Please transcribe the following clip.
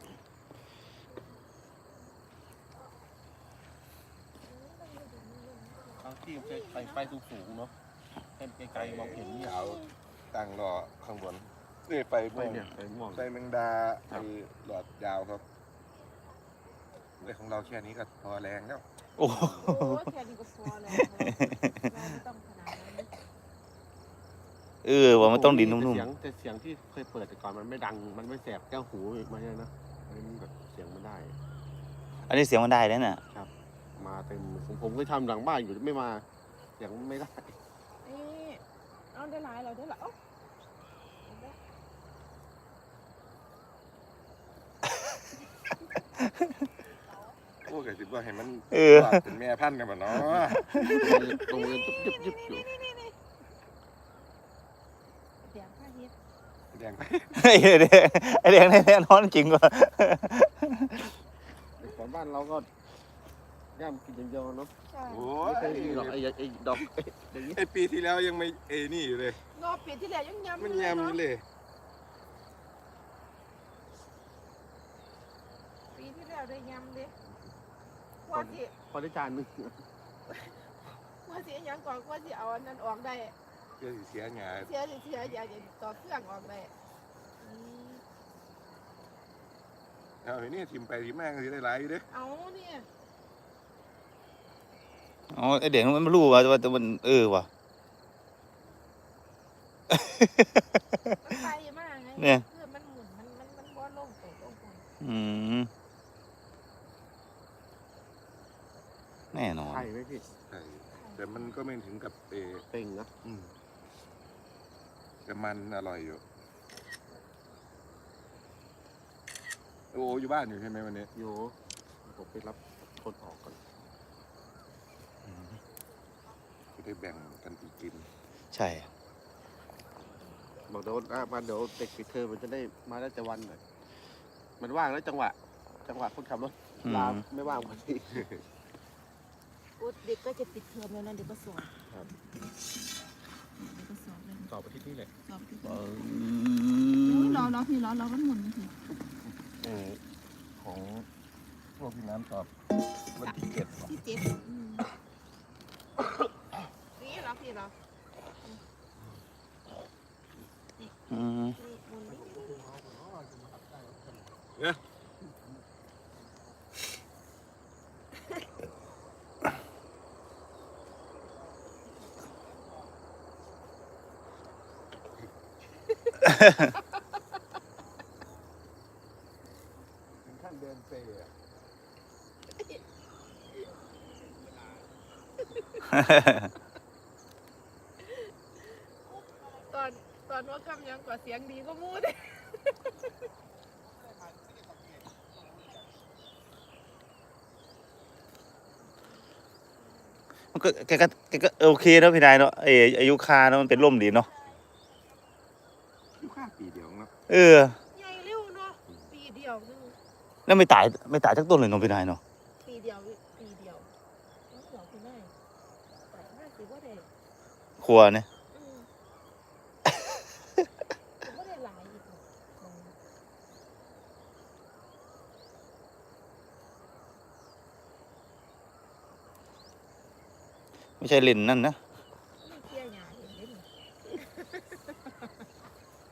บางที่ มันจะใส่ไฟสูงๆเนาะให้ไกลๆมองเห็นเนี่ย ขาวตั้งรอข้างบนนี่ไปม่วงเนี่ยไฟม่วง ไปแมงดาไอ้หลอดยาวครับเรื่องของเราแค่นี้ก็พอแรงแล้วโอ้โอ้แค่นี้ก็พอแล้วเราไม่ต้องขนาดนั้นเออว่ามันต้องดินนุ่มแต่เสียงแต่เสียงที่เคยเปิดแต่ก่อนมันไม่ดัง มันไม่แสบแก้วหูมาเนี่ยนะอันนี้มันแบบเสียงมันได้ ๆ อันนี้เสียงมันได้แล้วน่ะ เต็มผมผมก็ทำหลังบ้านอยู่ไม่มาเสียงไม่ได้นี่เอาได้หลายเราได้หลายเอ้าเห็นไหมโอ้ก็สิว่าให้มันเออ ว่าเป็นแม่พันธุ์กันบ่เนาะตรงมือยุบยุบยุบอยู่เสียงข้าเฮ็ดแดงไปไอ้เด็กไอ้เด็กแน่นอนจริงว่ะแต่ก่อนบ้านเราก็ ย่ามกินอย่างเดียวเนาะใช่โอ้ไม่ยเคยมีหรอกไอ้ไอ้ดอกไอ้อย่างนี้ไอปีที่แล้วยังไม่เอนี่อยู่เลยงอปีที่แล้วยังยำมันอยู่เลยยำเนาะนี่เลย ปีที่แล้วได้ยำเด้ว่าสิพอได้จานหนึงว่าสิอันหยังก่อนว่าสิเอาอันนั้นออกได้เพื่อสิเสียหงาเสียสิเสียอย่าอย่าต่อเครื่องออกได้อืมเอาไอ้นี่ทิมไปทิมมาก็สิได้หลายอยู่เด้เอาเนี่ย อ๋อไอ้เด็กมันไม่รู้ว่าว่าแต่มันเออว่ะมันไปมากไงเนี่ย คือมันหมุนมันมันมันบ่ลงตกลงตกอืมแน่นอน ไข่ไหมพี่ใช่แต่มันก็ไม่ถึงกับเออเต็งนะอืมแต่มันอร่อยอยู่โอ้อยู่บ้านอยู่ใช่ไหมวันนี้อยู่ผมไปรับคนออกก่อน จะ ได้แบ่งกันอีกกิน ใช่ บอกเดี๋ยวอะมาเดี๋ยวเด็กปิดเทอมมันจะได้มาได้แต่วันหน่อยมันว่างแล้วจังหวะ จังหวะคนขับรถอืลามไม่ว่างพอดีอุ๊ยเด็กก็จะปิดเทอมแล้วนะเด็กก็สอบครับเด็กก็สอบเลยสอบอาทิตย์นี้เลยสอบที่เออุ๊ยอรอรอพี่รอรอมันหมุนพี่เออของพวกพี่น้ำตอบวันที่เจ็ดที่เจ็ดอืม นี่เหรออืมเนี่ยถึงขั้นเดินเปย์อะฮ่าฮ่า สียงดีก็มูดมันก็แกก็แกก็โอเคเนอะพี่นายเนาะไออายุคาเนอะมันเป็นร่มดีเนาะอยู่ข้างปีเดียวเนาะเออ ใหญ่เร็วเนาะปีเดียวนึงแล้วไม่ตายไม่ตายจักต้นเลยเนาะพี่นายเนาะปีเดียวปีเดียวน้องสาวคุณได้แต่น่าสิว่าได้ครัวเนี่ย อืมผมว่าได้หลายอีกนะมอง ไม่ใช่เลนนั่นนะ